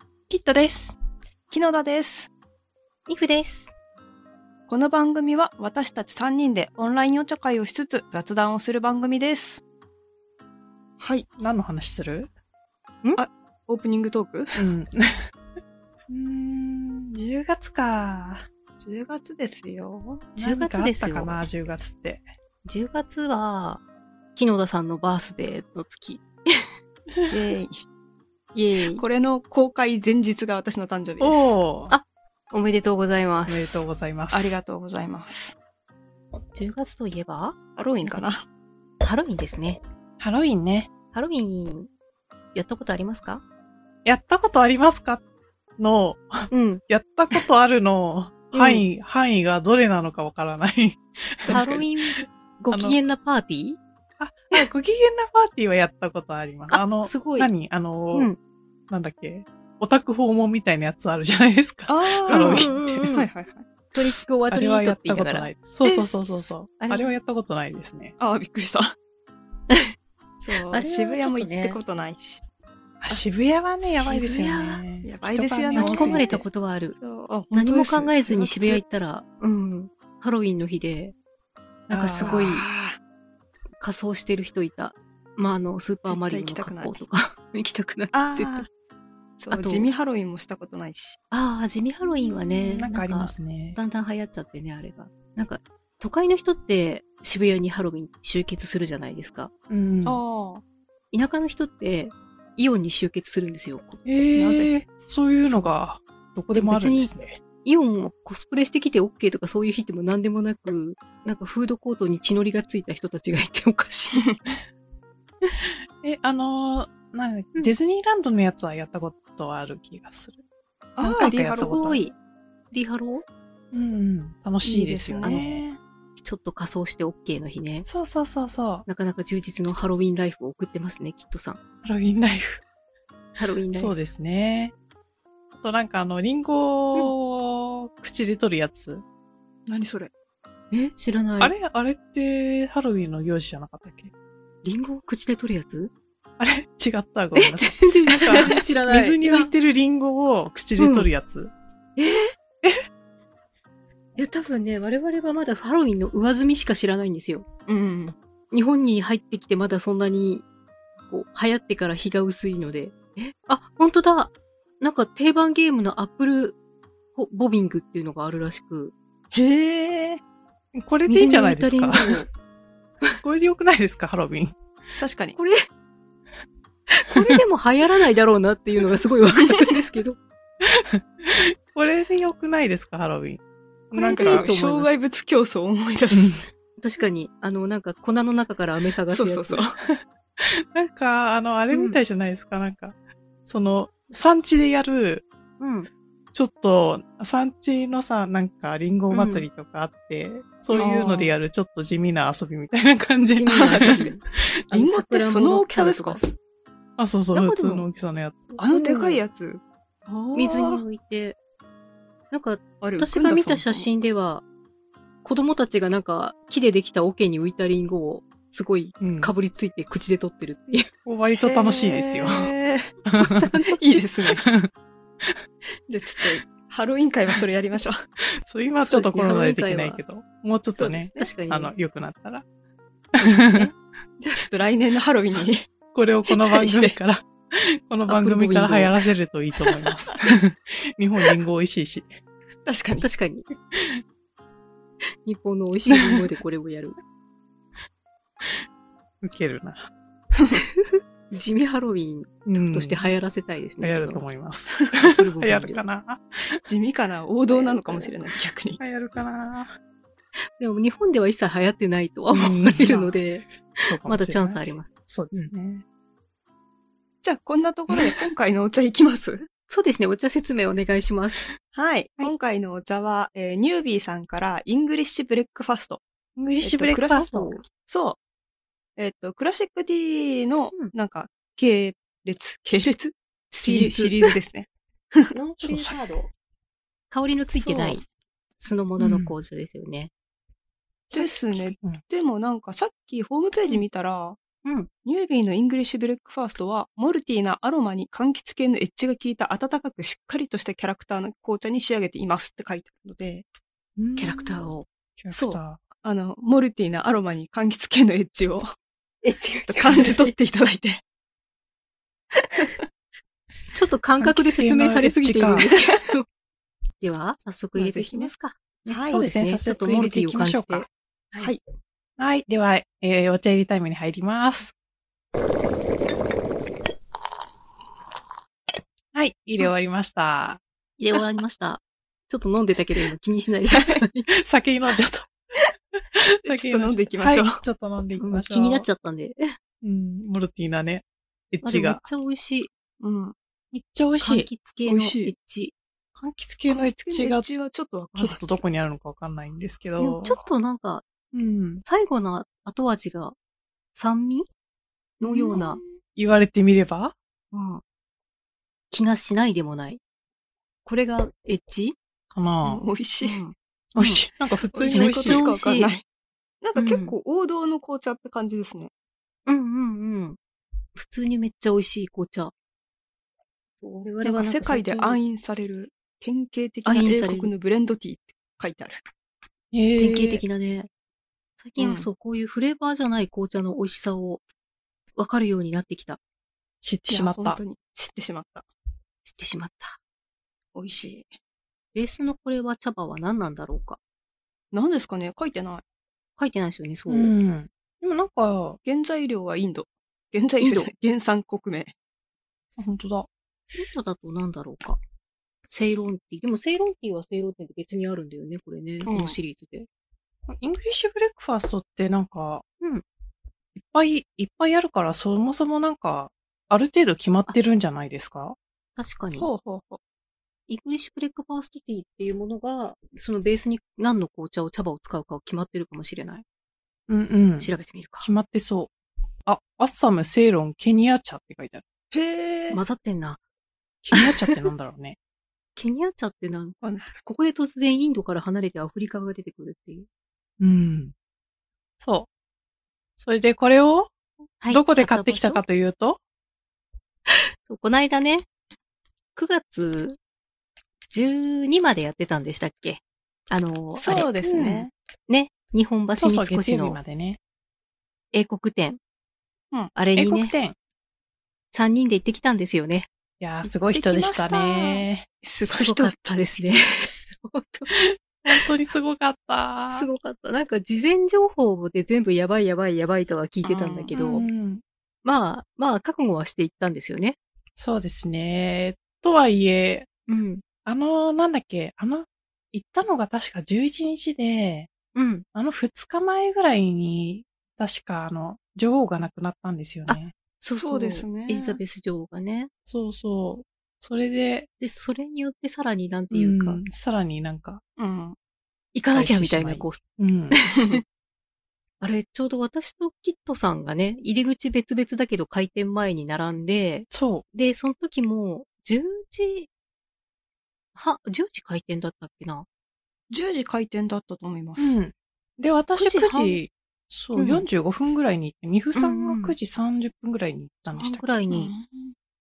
キットです。木野田です。ニフです。この番組は、私たち3人でオンラインお茶会をしつつ、雑談をする番組です。はい。何の話するオープニングトーク うん。ん、10月か。 ?10 月ですよ。 10何か月ですよあったかな、10月って。 10月は、木野田さんのバースデーの月。イェイ。イエーイ。これの公開前日が私の誕生日です。おおあおめでとうございまおす。めでとうございます。ありがとうございます。 10月といえば、ハロウィンかなハロウィンですね。ハロウィンね。ハロウィン、やったことありますかやったことありますかの、うん。やったことあるの、うん範囲、範囲がどれなのかわか らない。ハロウィン、ご機嫌なパーティーあ、なんかご機嫌なパーティーはやったことあります。ああの、すごい何あの、うん。なんだっけオタク訪問みたいなやつあるじゃないです か。あハロウィンンはいはいはい。トリックオアあトリれはートやっって言たいこなとがらな。い。そうそうそうそうそう。ああれれはやったことないですね。ああ、びっくり した。そう、あれは渋谷もち行っょっとねてことないし。あ渋谷はね、やばいですよ渋ね。。やばいですよね巻き込まれたこととはある。そう何も考えずに渋谷行ったら、うん。ハロウィンの日で、なんかすごいあ仮装してる人いた。まあ、あの、スーパーマリオの格好とか。行きたくない。あー絶対そうあと地味ハロウィンもしたことないし。ああ、地味ハロウィンはね、なんかありますね。だんだん流行っちゃってね、あれが。なんか、都会の人って渋谷にハロウィン集結するじゃないですか。うん。あ田舎の人ってイオンに集結するんですよ。こえー、ななぜぜそういうのが、どこでもあるんですね。イオンをコスプレしてきて OK とかそういう日でも何でもなく、なんかフードコートに血のりがついた人たちがいておかしい。え、あのー、なんだっけうんディズニーランドのやつはやったことはある気がする。あ。なんあかあ、リハロすそうごい。ディハロうんうん。楽しいですよね。いいでちょっと仮装して OK の日ね。そうそうそうそう。なかなか充実のハロウィンライフを送ってますね、キットさん。ハロウィンライフ。ハロウィンライフ。 そうですね。あとなんかあの、リンゴを口で取るやつ。何それ。え知らない。あれあれってハロウィンの行事じゃなかったっけリンゴを口で取るやつあれ違ったごめんなさい。全然なんか知らない。水に浮いてるリンゴを口で取るやつ。いや、多分ね、我々はまだハロウィンの上積みしか知らないんですよ。うん。日本に入ってきてまだそんなに、こう、流行ってから日が薄いので。えあ、本当だなんか定番ゲームのアップルボボビングっていうのがあるらしく。へえ。これでいいんじゃないで水すに浮いたかリンゴをこれでよくないですかハロウィン。確かに。これ、これでも流行らないだろうなっていうのがすごいわかるんですけど。これでよくないですかハロウィン。なんこか、れでいいと思います障害物競争を思い出す。確かに、あの、なんか粉の中から飴探すそやうつ。そうそう。なんか、あの、あれみたいじゃないですか、なんか、その、産地でやる、うん。ちょっと、産地のさ、なんか、リンゴ祭りとかあって、そういうのでやる、ちょっと地味な遊びみたいな感じ。地味な遊 び確かにあのリンゴってその大きさですか桜物のあ、そうそう、なんかで普通もの大きさのやつ。あのでかいやつ。水に浮いて。なんか、あれ私が見た写。真では、子供たちがなんか木でできた桶に浮いたリンゴをすごいうん。かぶりついて口で取ってるっていう。割と楽しいで すよ。へー いいですね。じゃあちょっと、ハロウィン会はそれやりましょう。そう、今はちょっとコロナでできないけど、もうちょっとね、確かに、ね。あの、良くなったら、 じゃあちょっと来年のハロウィンに。これをこの番期待組して から、この番組から流行らせるといいと思います。日本リンゴ美味しいし。確かに。確かに。日本の美味しいリンゴでこれをやる。ウケるな。地味ハロウィンうんとして流行らせたいです流ね。行ると思います。これも流行るかな地味かな王道なのかもしれない、逆に。流行るかなでも日本では一切流行ってないとは思われるの で、そうかもしれないまだチャンスあります。そうですね。じゃあ、こんなところで今回のお茶いきます。そうですね、お茶説明お願いします。はい。今回のお茶は、えーニュービーさんから、イングリッシュブレックファスト。イングリッシュブレックファスト。そう。えっ、と、クラシックティーのうん、なんか、系列、 系列シシリリーーズズシリーズで すね。ノンクリーンサード。香りのついてない酢の物の紅茶ですよね。ですね。うんでもなんか、さっきホームページ見たら、うん。ニュービーのイングリッシュブレックファーストは、モルティーなアロマに柑橘系のエッジが効いた温かくしっかりとしたキャラクターの紅茶に仕上げていますって書いてあるので、キャラクターを。キャラクターそうあの、モルティーなアロマに柑橘系のエッジ をえ、ちょっと感じ取っていただいて。ちょっと感覚で説明されすぎているんですけど。 では、早速入れていきますか。はいそうですね。ちょ早っと速モ入ルティれていーをき感まじ。してょうか。はいはい。はい。では、えーお茶入りタイムに入ります。はい。入れ終わりました。入れ終わりま した。ちょっと飲んでたけれども気にしないでください。先に飲んじゃった。ちょっと飲んでいきましょうはいちょっと飲んでいき まし ょう。気になっちゃゃったん で。う。うん。モルティーなね。エッあでジもめっが。ちゃ美味しい。うん。めっちゃ美味し柑い。橘系のエッジ。柑橘系のエッジエが、ッちジはちょっとわかんょないっ。とどこにあるのかわかんないんですけでもど。ちょっとなんか、うん。最後の後味が酸味のような、言われてみればうん気がしないでもない。これがエッジかな美味しい。美味しい。なんか普通に美美味味ししいい。ことしかわかんない。なんか結構王道の紅茶って感じですね。うんうんうん。普通にめっちゃ美味しい紅茶。我なんか世界で暗飲。飲される典型的な暗飲英される国のブレンドティーって書いてある。典典型的なね。最近うはんそう、こういうフレーバーじゃない紅茶の美味しさを分かるようになってきた。知ってしまっいや本た当。に知ってしまった。知ってしまった。美味しい。ベースのこれは茶葉は何なんだろうか。何ですかね書いてない。書いてないですよね、そう。うん。でもなんか、原材料はインド。原材料じゃない原産国名。本当だ。ヒントだと何だろうか。セイロンティー。でもセイロンティーはセイロンティーで別にあるんだよね、これね。このシリーズで。イングリッシュブレックファーストってなんか、うんいっぱいいっぱいあるから、そもそもなんか、ある程度決まってるんじゃないですか確かに。うほうほイングリッシュブレックファーストティーっていうものが、そのベースに何の紅茶を、茶葉を使うかは決まってるかもしれない。うんうん。調べてみるか。決まってそう。あ、アッサム、セイロン、ケニア茶って書いてある。う。へえ。混ざってんな。ケニア茶ってなんだろうね。ケニア茶ってなんわかんなここで突然インドから離れてアフリカが出てくる っていう。うん。そう。それでこれを、はどこで買ってきたか買っというと、場所そうこないだね、9月12までやってたんでしたっけあの、あれそうですね。ね、日本橋そうそ三う、月越曜日のまでね。英国店。うんあれ英に国ね、店。い3人で行ってきたんですよね。やー、すごい人でしたね。すごいか人っ。たですね。 本当本当にすごかった。すごかった。なんか事前情報で全部やばいやばいやばいとは聞いてたんだけど、うんまあ、まあ、覚悟はしていったんですよね。そうですね。とはいえ、うん。あの、なんだっけ、あの、行ったのが確か11日で、うん。あの2日前ぐらいに、確かあの、女王が亡くなったんですよね。そうそうそうですねエリザベス女王がね。そうそう。それで、で、それによってさらになんていうか、うんさらになんか、うん。行かなきゃみたいな、こう、うん。あれ、ちょうど私とキットさんがね、入り口別々だけど開店前に並んで、 そで、その時も、10時、は、10時開店だったっけな10時開店だったと思いまう。す。うん。で、9私9時半時、そうう、ん45分ぐらいに行って、美穂さうんうんんが9時30分ぐらいに行ったんでしたっぐらいに、